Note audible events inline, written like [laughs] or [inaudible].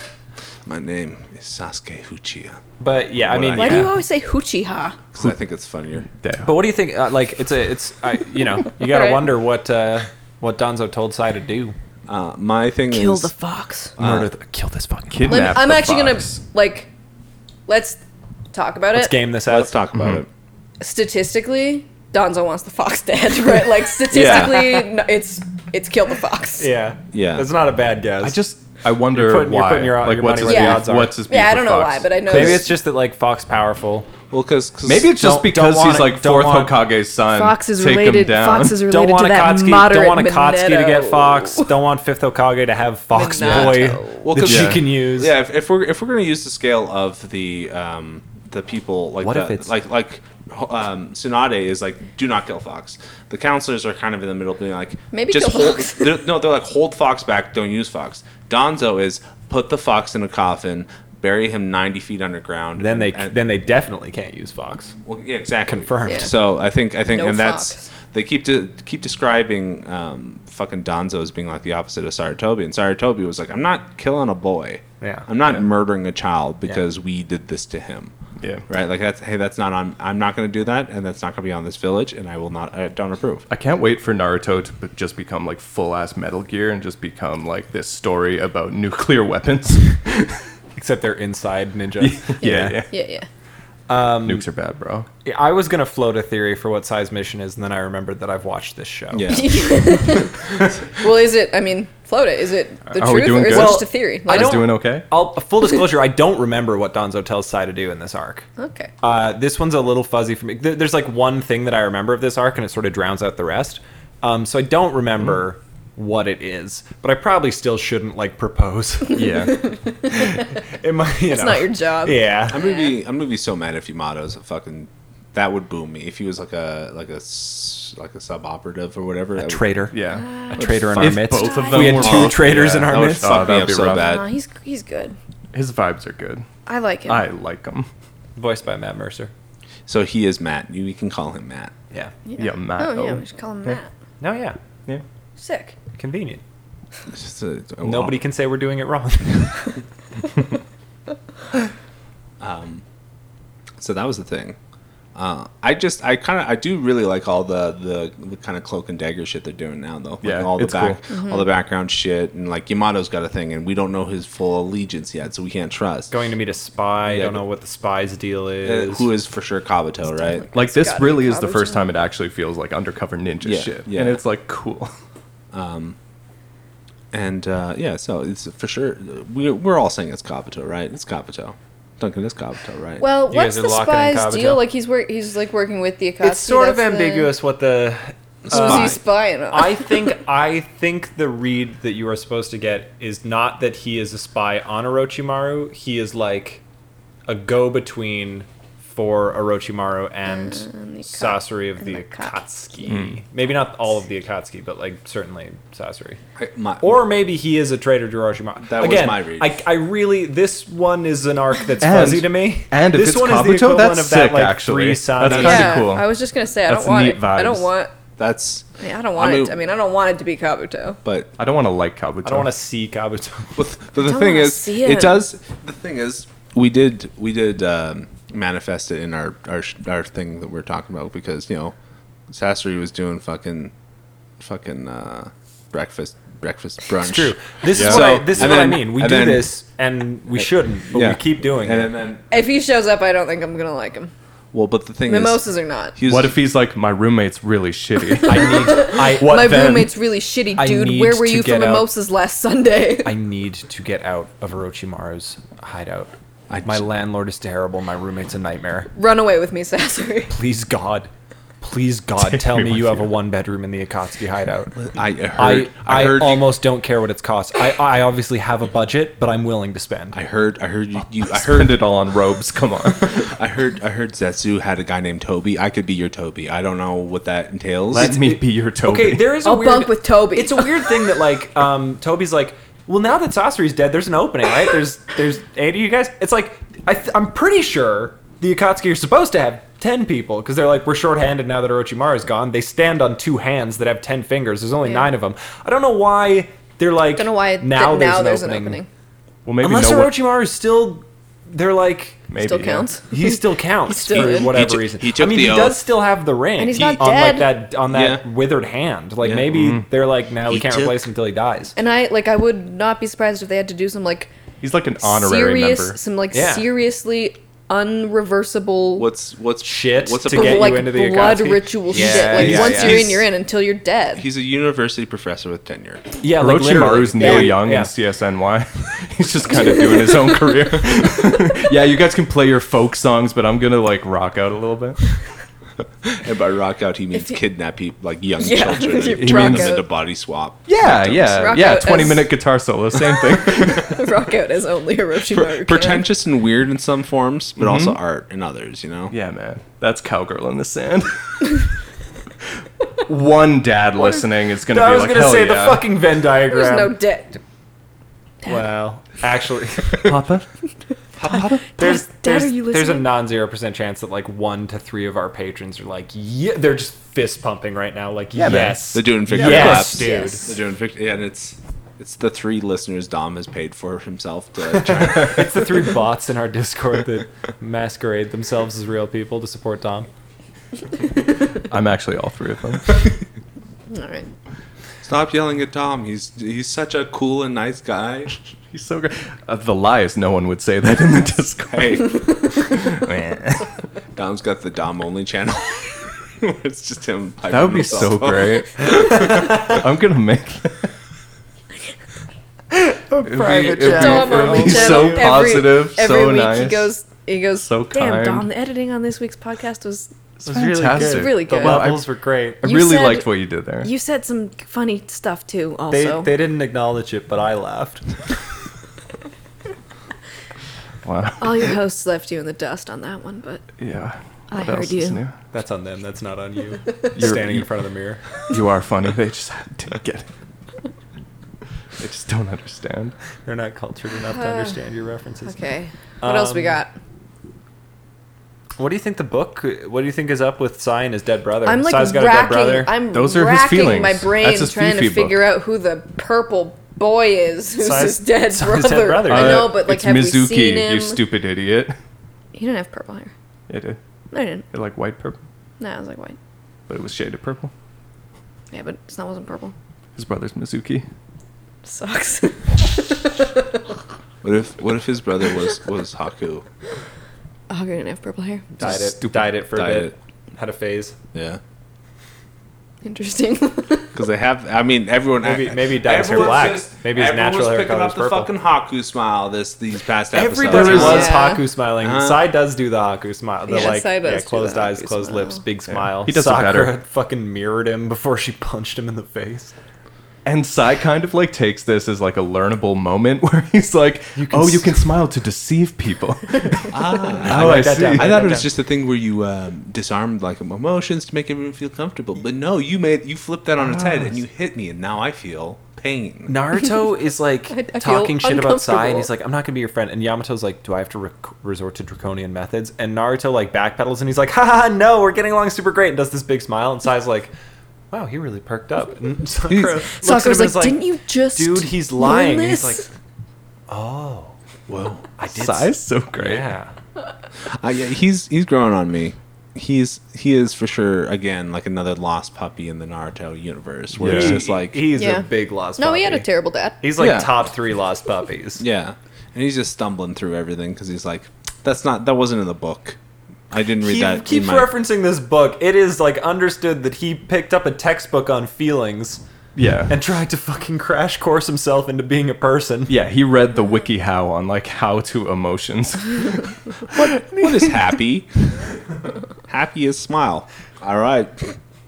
My name is Sasuke Uchiha. But yeah, I What mean, I- Why do yeah. you always say hoochie ha? 'cause I think it's funnier. Damn. But what do you think? Uh, like, it's a, it's, I, you know, you gotta Right. wonder what, uh, what Donzo told Sai to do. Uh, my thing Kill is the fox. Murder, Uh, the, kill this fucking kid. Let me, Kidnap I'm the actually fox. gonna like. Let's talk about Let's it. game this out. let's talk about it. Statistically, Donzo wants the fox dead, [laughs] right? Like statistically, no, it's it's kill the fox. Yeah, Yeah. It's not a bad guess. I just I wonder You're putting- you're why. putting your- like your what's money his where your beef- odds are. what's his beef Yeah, I with don't know Fox? why, but I know maybe it's just that like Fox powerful. Well, because Maybe it's just Don't- because don't he's want- like don't fourth want- Hokage's son. Fox is Take related. Him down. Fox is Don't related want to a that Kotsky. moderate Don't want a Kotsky to get Minato. Fox. Don't want Fifth Okage to have Fox boy Minato. Well, that 'cause- she Yeah. can use. Yeah, if, if we're if we're gonna use the scale of the um, the people like What the- if it's- like like um, Tsunade is like do not kill Fox. The counselors are kind of in the middle, being like Maybe just kill hold, Fox. They're, no, they're like hold Fox back, don't use Fox. Donzo is put the Fox in a coffin, bury him ninety feet underground. Then they and- then they definitely can't use Fox. well, yeah, exactly Confirmed. Yeah. So I think I think No and Fox. that's they keep de- keep describing um, fucking Donzo as being like the opposite of Saratobi, and Saratobi was like, I'm not killing a boy. Yeah. I'm not murdering a child because we did this to him. Yeah. Right, like that's hey, that's not on. I'm not going to do that, and that's not going to be on this village, and I will not. I don't approve. I can't wait for Naruto to b- just become like full ass Metal Gear and just become like this story about [laughs] nuclear [laughs] weapons. [laughs] Except they're inside ninja. yeah, yeah. Yeah, yeah. Nukes are bad, bro. Yeah, I was gonna float a theory for what size mission is, and then I remembered that I've watched this show. [laughs] Yeah, well, is it? I mean, float it. Is it the Are we truth doing or is good? it just a theory? I Like, don't- Doing okay? I'll, full disclosure, I don't remember what Donzo tells Sai to do in this arc. Okay. Uh, this one's a little fuzzy for me. There- There's like one thing that I remember of this arc, and it sort of drowns out the rest. Um, so I don't remember Mm-hmm. what it is, but I probably still shouldn't like propose. [laughs] Yeah. [laughs] it might, you It's know. not your job. Yeah. I'm gonna be. I'm gonna be so mad if Yamato's a fucking. That would boom me if he was like a like a s- like a sub operative or whatever. that would- Traitor. yeah. Uh, A traitor in our If midst. both of we them had were- two Oh, traitors yeah, in that our would midst. suck. Fuck me that'd up be so rough. No, bad. he's he's good. His vibes are good. I like him. I like him. Voiced by Matt Mercer. So he is Matt. You we can call him Matt. [laughs] Yeah. Yeah, Matt. oh yeah, we should call him Matt. No, yeah. Yeah. Sick. Convenient. It's just a- it's a- Nobody can say we're doing it wrong. [laughs] So that was the thing. Uh, I just, I kind of, I do really like all the the, the kind of cloak and dagger shit they're doing now, though. Like Yeah, all the it's cool. back, all the background shit, and like Yamato's got a thing, and we don't know his full allegiance yet, so we can't trust Going to meet a spy. Yeah, don't but- know what the spy's deal Uh, is. who is for sure Kabuto, Oh right? Like It's this gotta be really is the Kabuto. first time it actually feels like undercover ninja Yeah, shit. yeah. And it's like cool. [laughs] And uh, yeah, so it's for sure. We're, we're all saying it's Kabuto, right? It's Kabuto. Duncan is Kabuto, right? Well, You what's guys are the locking in spy's Kabuto. deal? Like he's work he's like working with the Akatsuki. it's sort of that's the- ambiguous what the uh, Who's Spy. he spying on? I think I think the read that you are supposed to get is not that he is a spy on Orochimaru. He is like a go-between for Orochimaru and, And the Aka- Sasori of and the the Aka- Akatsuki. Hmm. Maybe not all of the Akatsuki, but like certainly Sasori. I- my- Or maybe he is a traitor to Orochimaru. That was Again, my read. I, I really this one is an arc that's And- fuzzy to me. and if this it's Kabuto, that's sick, actually. three [laughs] Sasori- That's kinda yeah, cool. I was just gonna say I That's don't want neat it. I vibes. don't want. that's. I mean, I don't want I mean- it. I mean, I don't want it to be Kabuto. But I don't want to like Kabuto. I don't want to see [laughs] Kabuto. But th- but the don't thing wanna is, see it it. does. The thing is, we did we did um, manifest it in our our sh- our thing that we're talking about because you know, Sasori was doing fucking, fucking uh, breakfast breakfast brunch. [laughs] It's true. This Yeah. is what, I, So- this is and what I then- mean. We do and then- this, and we shouldn't, but yeah. we keep doing it. And then If he shows up, I don't think I'm gonna like him. well, but the thing Mimosas is, are not. he was- What if he's like, my roommate's really shitty? [laughs] I need, I, What My then? roommate's really shitty, I dude. need Where were to you for get out. mimosas last Sunday? I need to get out of Orochimaru's hideout. I My j- landlord is terrible. My roommate's a nightmare. [laughs] Run away with me, Sasori. Please God, please God, Take tell me me you with have a you. one bedroom in the Akatsuki hideout. I heard I I, I, heard you- almost don't care what it's cost. I I obviously have a budget, but I'm willing to spend. I heard I heard you, you I Turned heard it all on robes. [laughs] Come on. I heard I heard Zetsu had a guy named Toby. I could be your Toby. I don't know what that entails. Let me be your Toby. Okay, there is a I'll weird, bunk with Toby. It's a weird thing that like um, Toby's like well, now that Sasori's dead, there's an opening, right? There's there's eight of you guys. It's like I th- I'm pretty sure the Akatsuki are supposed to have ten people because they're like we're shorthanded now that Orochimaru's gone. They stand on two hands that have ten fingers. There's only Yeah. nine of them. I don't know why they're like. Don't know why now that there's, now an, there's opening. an opening. Well, maybe Unless no one. Orochimaru's still, they're like Maybe, Still yeah. counts. [laughs] he still counts He's still for in. whatever He took- reason. he took I mean, the he oath. does still have the ring. And he's He- not on, on like dead. that on that Yeah. withered hand. Like Yeah. Mm-hmm. maybe they're like now we He can't took- replace him until he dies. And I like I would not be surprised if they had to do some like He's like an honorary serious, member. some like Yeah. seriously unreversible What's what's Shit What's a to get you like into the blood Akatsuki? ritual Yeah, shit. Like yeah, once yeah. you're in, He's- you're in until you're dead. He's a university professor with tenure. Yeah, like literally. Orochimaru's Neil Yeah, Young yeah. in CSNY. [laughs] He's just kind of doing his own career. [laughs] yeah, you guys can play your folk songs, but I'm gonna like rock out a little bit. And by rock out, he means kidnap people, like young Yeah. children, and Rock turn them out. into body swap. Yeah, victims. yeah, Rock yeah. out Twenty as- minute guitar solo, same thing. [laughs] Rock out as only Orochimaru Pre- can. pretentious and weird in some forms, but Mm-hmm. also art in others. You know. yeah, man, that's cowgirl in the sand. [laughs] One dad listening is gonna I be was like, gonna hell say yeah. the fucking Venn There's diagram. no dead. well, [laughs] actually, Papa. there's Dad, there's, are you there's a listening? non zero percent chance that like one to three of our patrons are like yeah, they're just fist pumping right now. Like man. yes, They're doing figure yes, yes, dude. Yes. They're doing figure, yeah, and it's it's the three listeners Dom has paid for himself to [laughs] try. [laughs] It's the three bots in our Discord that masquerade themselves as real people to support Dom. I'm actually all three of them. [laughs] All right. Stop yelling at Dom. He's he's such a cool and nice guy. He's so great. Uh, the lies, no one would say that in the Discord. [laughs] [laughs] Hey, Dom's got the Dom only channel. [laughs] it's just him. that would be so [laughs] great. I'm gonna make that. Private it'd be- Dom it'd only be so channel. positive, every, so every nice. Week he goes. He goes. So Damn, kind." Dom. The editing on this week's podcast was. It's was really good. It's really The good. Well, I- levels were [laughs] great. I You really said- liked what you did there. You said some funny stuff too. They, Also, they didn't acknowledge it, but I laughed. wow. all your hosts left you in the dust on that one, but Yeah. I What heard else is you. new? That's on them. That's not on [laughs] you. You're- Standing in front of the mirror. [laughs] You are funny. They just [laughs] didn't get it. They just don't understand. They're not cultured enough to understand your references. Uh, okay. What else we Um, got? What do you think the book? What do you think is up with Sai and his dead brother? I'm like Sai's got a dead brother. racking. I'm Those Those are are his racking feelings. my brain That's his trying Fifi to book. figure out who the purple boy is who's Sai's- his dead Sai's brother. dead brother. I Uh, know, but like, it's have Mizuki, we seen him? you stupid idiot. he didn't have purple hair. It did. No, he didn't. It like white purple, No, it was like white. but it was shaded purple. Yeah, but it's not wasn't purple. His brother's Mizuki. Sucks. [laughs] Oh, What if what if his brother was was Haku? Hawker didn't have purple hair. Dyed it. Stupid. Dyed it for Dyed a bit. it. Had a phase. Yeah. Interesting. [laughs] Because they have, I mean, everyone. Maybe- maybe he dyes hair black. Maybe his everyone's natural hair picking color's up the purple. fucking Haku smile this these past episodes. Everybody There was is- Yeah. Haku smiling. Uh-huh. Sai does do the Haku smile. The Yeah, like Sai does yeah, do closed the eyes, Haku closed smile. lips, big smile. He does it Sakura better. fucking mirrored him before she punched him in the face. And Sai kind of like takes this as like a learnable moment [laughs] where he's like, "Oh, you can smile to deceive people." Ah. [laughs] oh, I write that see. down. I thought it was Yeah. just a thing where you um, disarmed like emotions to make everyone feel comfortable, but no, you made you flipped that on its head and you hit me, and now I feel pain. [laughs] Naruto is like I- I feel talking shit about Sai, and he's uncomfortable. like, "I'm not gonna be your friend." And Yamato's like, "Do I have to rec- resort to draconian methods?" And Naruto like backpedals, and he's like, "Ha ha, ha, no, we're getting along super great," and does this big smile, and Sai's [laughs] like. Wow, he really perked up. And Sakura He's- looks at Sakura's him and is like, "Didn't you just dude? He's learn lying." And he's this?" like, "Oh, Well, I did." Sai's so great. Yeah, I, Uh, yeah, he's he's growing on me. He's he is for sure again like another lost puppy in the Naruto universe, where it's Yeah. just like he's Yeah. a big lost. no, he had a puppy. terrible dad. He's like Yeah. top three lost [laughs] puppies. yeah, and he's just stumbling through everything because he's like, that's not that wasn't in the book. I didn't read He that. in keeps my- referencing this book. It is like understood that he picked up a textbook on feelings Yeah. and tried to fucking crash course himself into being a person. yeah, he read the wiki how on like how to emotions. [laughs] What [laughs] is happy? happy is smile. All right.